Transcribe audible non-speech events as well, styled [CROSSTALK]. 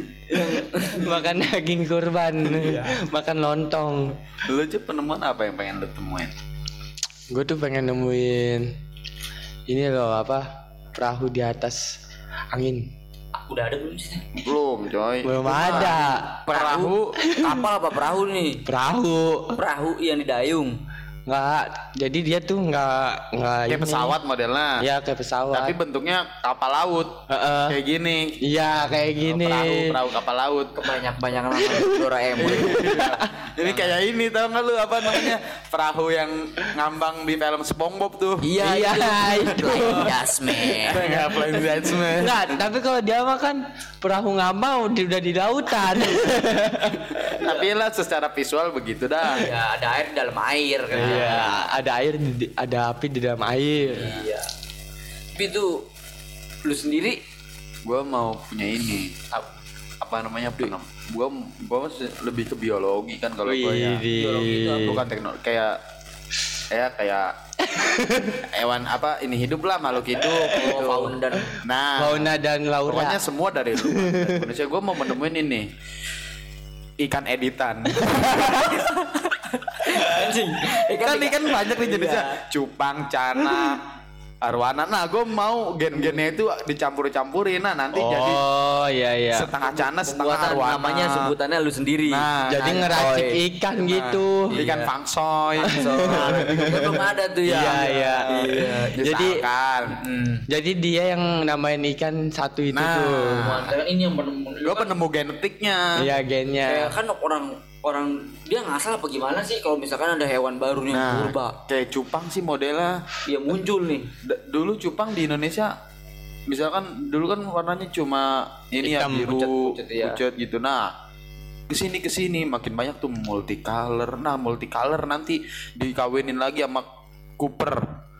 Makan daging kurban, makan lontong. Lu aja penemuan apa yang pengen lu temuin? Gue tuh pengen nemuin ini loh apa perahu di atas angin. Udah ada belum sih? Belum, coy. Belum ada Perahu Kapal apa perahu nih? perahu. Perahu yang didayung Nggak, jadi dia tuh nggak nggak Kayak ini. pesawat modelnya. Ya kayak pesawat. Tapi bentuknya kapal laut. Heeh. Kayak gini. Iya kayak gini. Perahu, perahu kapal [LAUGHS] laut. Banyak-banyak nama Doraemon Iya. Ini kayak ini tau nggak lu apa namanya? Perahu yang ngambang di film SpongeBob tuh. Iya Iya, itu Blind Jasmine [LAUGHS] Enggak plan that's man. Enggak, tapi kalau dia mah kan perahu ngambang udah udah di lautan. [LAUGHS] Tapi lah secara visual begitu dah. Ya ada air di dalam air kan Iya, ada air di- ada api di dalam air. Iya Tapi itu Lu sendiri Gua mau punya ini. Ap- Apa namanya? Penem. Gua gua masih lebih ke biologi kan kalau gua ya. Widih. Biologi itu bukan teknologi kayak kayak [LAUGHS] kayak hewan apa ini hidup lah makhluk hidup gitu. Faun dan Nah, Fauna dan Laura. Pokoknya semua dari lu. Indonesia gue mau menemuin ini ikan editan. Anjing kan [LAUGHS] ikan banyak nih jenisnya. Cupang, cana, arwana. Nah, gue mau gen-gennya itu dicampur-campurin. Nah, nanti jadi Oh iya iya. setengah cana, setengah Buatan arwana. namanya sebutannya lu sendiri Nah, Jadi nah, ngeracik coy. ikan nah, gitu. Ikan pangsoy. So, belum ada tuh ya. Iya iya. Jadi Jadi kan. Hmm. jadi dia yang namain ikan satu itu Nah. tuh. Kan ini yang penemu. Gue penemu genetiknya. Iya gennya. Kayak kan orang orang dia ngasal apa gimana sih kalau misalkan ada hewan baru nih Nah, purba kayak cupang sih modelnya. dia muncul nih. D- dulu cupang di Indonesia misalkan dulu kan warnanya cuma ini Hitam, ya biru pucet-pucet, iya. pucet gitu nah kesini kesini makin banyak tuh multicolor nah multicolor nanti dikawinin lagi sama Cooper.